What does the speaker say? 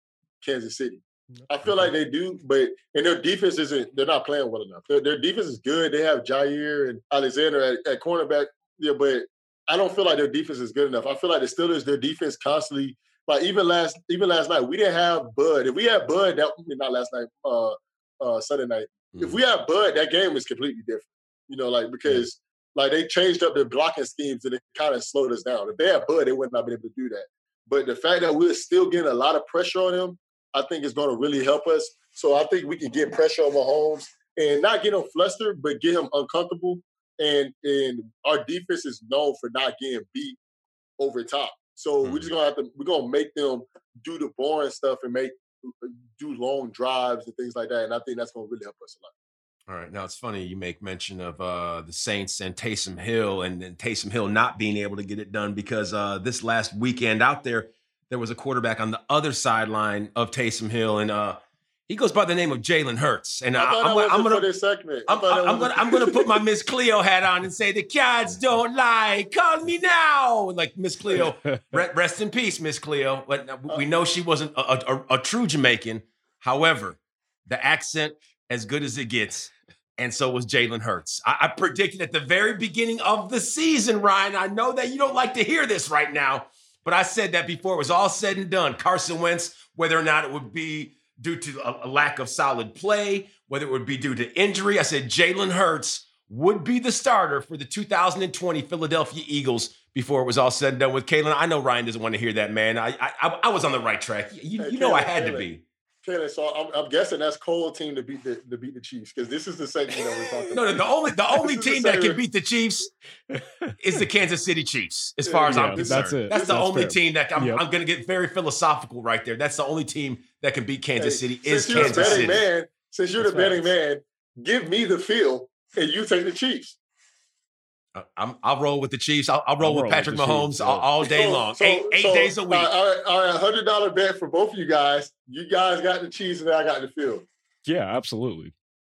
Kansas City. I feel like they do, but and their defense isn't. They're not playing well enough. Their, their defense is good. They have Jaire and Alexander at, at cornerback. Yeah, but I don't feel like their defense is good enough. I feel like the Steelers, their defense constantly. Like even last, even last night, we didn't have Bud. If we had Bud, that not last night, uh, uh, Sunday night. Mm-hmm. If we had Bud, that game was completely different. You know, like because like they changed up their blocking schemes and it kind of slowed us down. If they had Bud, they would not have been able to do that. But the fact that we're still getting a lot of pressure on him, I think is going to really help us. So I think we can get pressure on Mahomes and not get him flustered, but get him uncomfortable. And and our defense is known for not getting beat over top. So mm-hmm. we're just gonna have to we're gonna make them do the boring stuff and make do long drives and things like that. And I think that's going to really help us a lot. All right. Now it's funny you make mention of uh, the Saints and Taysom Hill, and, and Taysom Hill not being able to get it done because uh, this last weekend out there, there was a quarterback on the other sideline of Taysom Hill, and uh, he goes by the name of Jalen Hurts. And I am gonna, I'm gonna, this segment. I'm, I'm gonna, I'm gonna put my Miss Cleo hat on and say the cats don't lie. Call me now, like Miss Cleo. Rest in peace, Miss Cleo. But we know she wasn't a, a, a true Jamaican. However, the accent as good as it gets. And so was Jalen Hurts. I, I, predicted at the very beginning of the season, Ryan. I know that you don't like to hear this right now, but I said that before it was all said and done. Carson Wentz, whether or not it would be due to a, a lack of solid play, whether it would be due to injury, I said Jalen Hurts would be the starter for the 2020 Philadelphia Eagles before it was all said and done with Kaelen. I know Ryan doesn't want to hear that, man. I I, I was on the right track. You, you know I had to be. Okay, so I'm, I'm, guessing that's Cole team to beat the to beat the Chiefs because this is the segment that we're talking. no, about. No, the only the only team the that can beat the Chiefs is the Kansas City Chiefs, as far as yeah, I'm concerned. That's it. That's the that's only fair. team that I'm, yep. I'm going to get very philosophical right there. That's the only team that can beat Kansas hey, City is Kansas City. Man, since you're that's the betting man, give me the field and you take the Chiefs. Uh, I'm, I'll roll with the Chiefs. I'll, I'll roll, I'll with Patrick with Mahomes uh, all, all, day so, long. So, eight, eight so, days a week. Uh, all right, all right, hundred dollar bet for both of you guys. You guys got the Chiefs, and I got the field. Yeah, absolutely.